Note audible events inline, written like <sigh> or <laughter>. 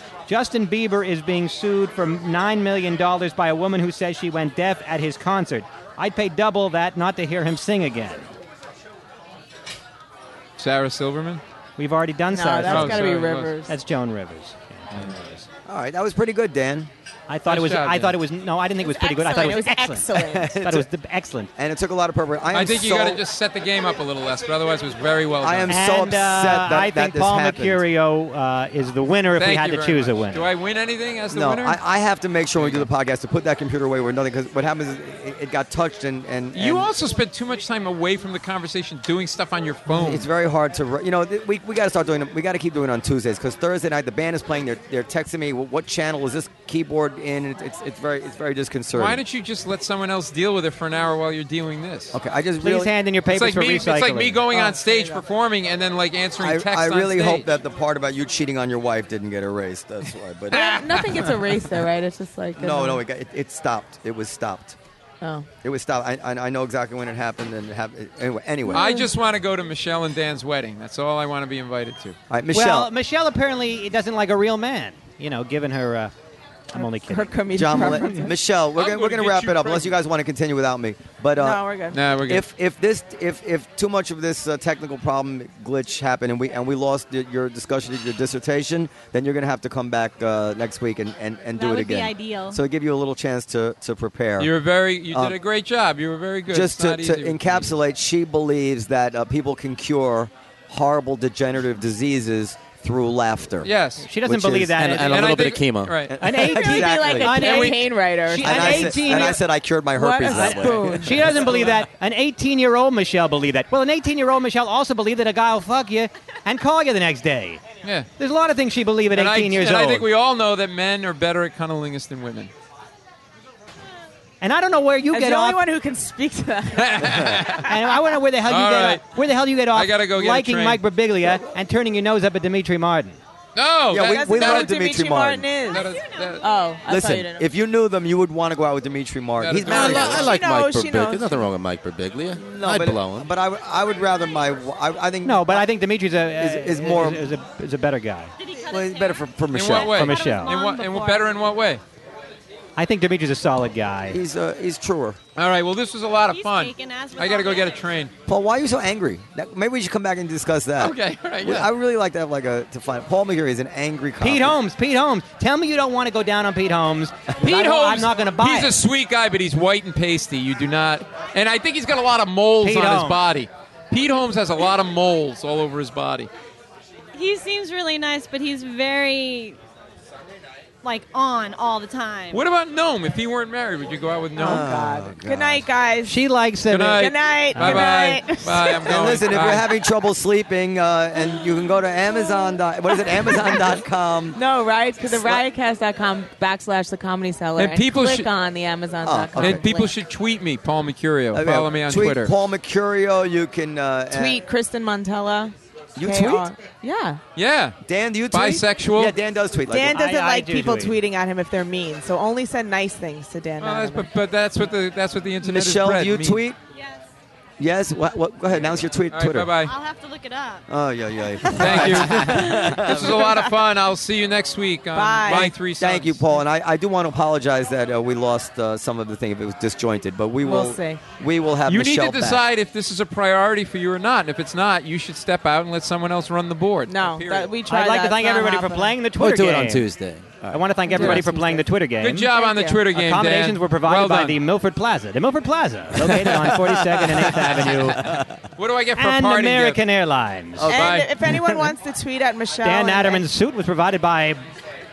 Justin Bieber is being sued for $9 million by a woman who says she went deaf at his concert. I'd pay double that not to hear him sing again. Sarah Silverman. We've already done No, Sarah that's Silverman. Oh, got to be sorry, it was. Rivers. That's Joan Rivers. Yeah, Joan Rivers. All right, that was pretty good, Dan. I thought it was. Mm. Nice job, I Dan. thought it was. No, I didn't think it was pretty good. I thought it was excellent. excellent. <laughs> I thought it was the- excellent. And it took a lot of purpose. I, am I think you so- got to just set the game up a little less, but otherwise it was very well I done. am- so and upset that- uh, I that think this Paul happened. Mercurio uh, is the winner. If Thank we had you to very choose a much. winner, Do I win anything as the No, winner? I, I have to make sure when we do the podcast to put that computer away where nothing. Because what happens is it, it got touched and and you and also spend too much time away from the conversation doing stuff on your phone. It's very hard to, re- you know, th- we, we got to start doing them. We got to keep doing it on Tuesdays because Thursday night the band is playing. They're, they're texting me, "Wh- what channel is this keyboard in? It's, it's, it's very it's very disconcerting. Why don't you just let someone else deal with it for an hour while you're doing this? Okay, I just please really, hand in your It's papers like for me. recycling. It's like me going Oh, on stage performing and then like answering I, texts. I on really hope stage. that the part about you cheating on your wife didn't get erased. That's why. <laughs> But Nothing gets erased, though, right? It's just like no, no, it, got, it, it stopped. It was stopped. Oh. It was stopped. I, I, I know exactly when it happened and it happened. Anyway, anyway. I just want to go to Michelle and Dan's wedding. That's all I want to be invited to. All right, Michelle. Well, Michelle apparently doesn't like a real man. You know, given her. Uh, I'm only kidding. Her comedian. John, Mille- preference. Michelle, we're I'm gonna, we're gonna gonna get wrap you it up unless you pregnant. guys want to continue without me. But uh, No, we're good. Nah, we're good. if if this if if too much of this uh, technical problem glitch happened and we and we lost y- your discussion of your dissertation, then you're gonna have to come back uh, next week and, and, and do That it would be again. ideal. So give you a little chance to to prepare. you were very. You Um, did a great job. You were very good. Just It's to, not to easy. encapsulate, she believes that uh, people can cure horrible degenerative diseases through laughter. Yes. She doesn't Which believe is- that. and- is- and a I little bit of think- chemo. Right. an 18 She'd be like a Exactly. campaign writer. or She- something. And, An I said, 18 and I year- said I cured my What herpes a that way. spoon. She doesn't believe that. An 18 year old Michelle believed that. Well, an 18 year old Michelle also believed that a guy will fuck you and call you the next day. Yeah. There's a lot of things she believed at And 18 I, years and old. I think we all know that men are better at cunnilingus than women. and I don't know where you As get the only off. one who can speak to <laughs> that. and I wonder where the hell you All get right. off. Where the hell you get off? I gotta go get a liking train. Mike Birbiglia and turning your nose up at Dimitri Martin. Yeah, we- No. that- That's we not love who Dimitri Dimitri Martin. Martin. is. that is- that- oh, I thought you Listen, didn't. if you knew them, you would want to go out with Dimitri Martin. That He's is I, married. li- I She like Mike knows, she Birbiglia. knows. There's nothing wrong with Mike Birbiglia. No, I'd but, blow him. but I, w- I would rather my w- I, I think No, but I think Dimitri's a uh, Is- is more- is, a, is a better guy. Did he cut well, his it's better hair? for, for In Michelle. what way? For Michelle. In what, in what, Long better in before. what way? I think Dimitri's a solid guy. He's uh, he's truer. All right. Well, this was a lot of He's fun. taken as with I got to all go get a the others. train. <laughs> Paul, why are you so angry? That, maybe we should come back and discuss that. Okay. <laughs> All right. Well, Yeah. I would really like to have like a to find Paul McGarry is an angry cop. Pete Holmes, Pete Holmes. Tell me you don't want to go down on Pete Holmes. <laughs> Pete I'm, Holmes, I'm not going to buy He's it. a sweet guy, but he's white and pasty. You do not. And I think he's got a lot of moles Pete on his Holmes. body. Pete Holmes has a lot of moles all over his body. He seems really nice, but he's very like on all the time. What about Gnome? If he weren't married, would you go out with Gnome? God. Oh, Good night, guys. Oh, She likes him. Good night. Good night. Bye Good bye. night. Bye. I'm going. And listen, if you're Bye. having trouble sleeping, uh, and you can go to Amazon. dot- What is it? Amazon.com. No, right? Because the riotcast.com backslash the comedy seller. And people click should- on the Amazon.com. Oh, okay. And people link. should tweet me, Paul Mercurio. Okay, <laughs> Follow me on tweet Twitter. Paul Mercurio. You can uh, uh, tweet Kristen Montella. You K-R- tweet? Yeah. Yeah. Dan, do you tweet? Bisexual? Yeah, Dan does tweet. Like, Dan doesn't I- I like do people tweet. tweeting at him if they're mean, so only send nice things to Dan. Well, Oh, that's, Natterman. but, but that's what the that's what the internet Michelle, is bred. do you mean. tweet? Yes, Yes. What, what, go ahead. Announce your tweet. All right, Twitter. bye bye. I'll have to look it up. Oh yeah, yeah. Thank you. <laughs> this was a lot of fun. I'll see you next week. On Bye. My three sons. Thank you, Paul. And I, I do want to apologize that uh, we lost uh, some of the thing if it was disjointed, but we We'll will see. we will have You Michelle need to back. decide if this is a priority for you or not. And if it's not, you should step out and let someone else run the board. no, Period. that, we tried. I'd like that. to thank It's not everybody for happening. playing the Twitter we'll do it on game. Oh. Tuesday. All I right. want to thank it everybody on for playing the Twitter game. Good job on the you. Twitter game, Dan. Accommodations were provided well by done. the Milford Plaza. The Milford Plaza, located on <laughs> 42nd and 8th Avenue, What do I get for a and party? American Airlines. Oh, And Bye. if anyone wants to tweet <laughs> at Michelle, and- Dan Natterman's suit was provided by.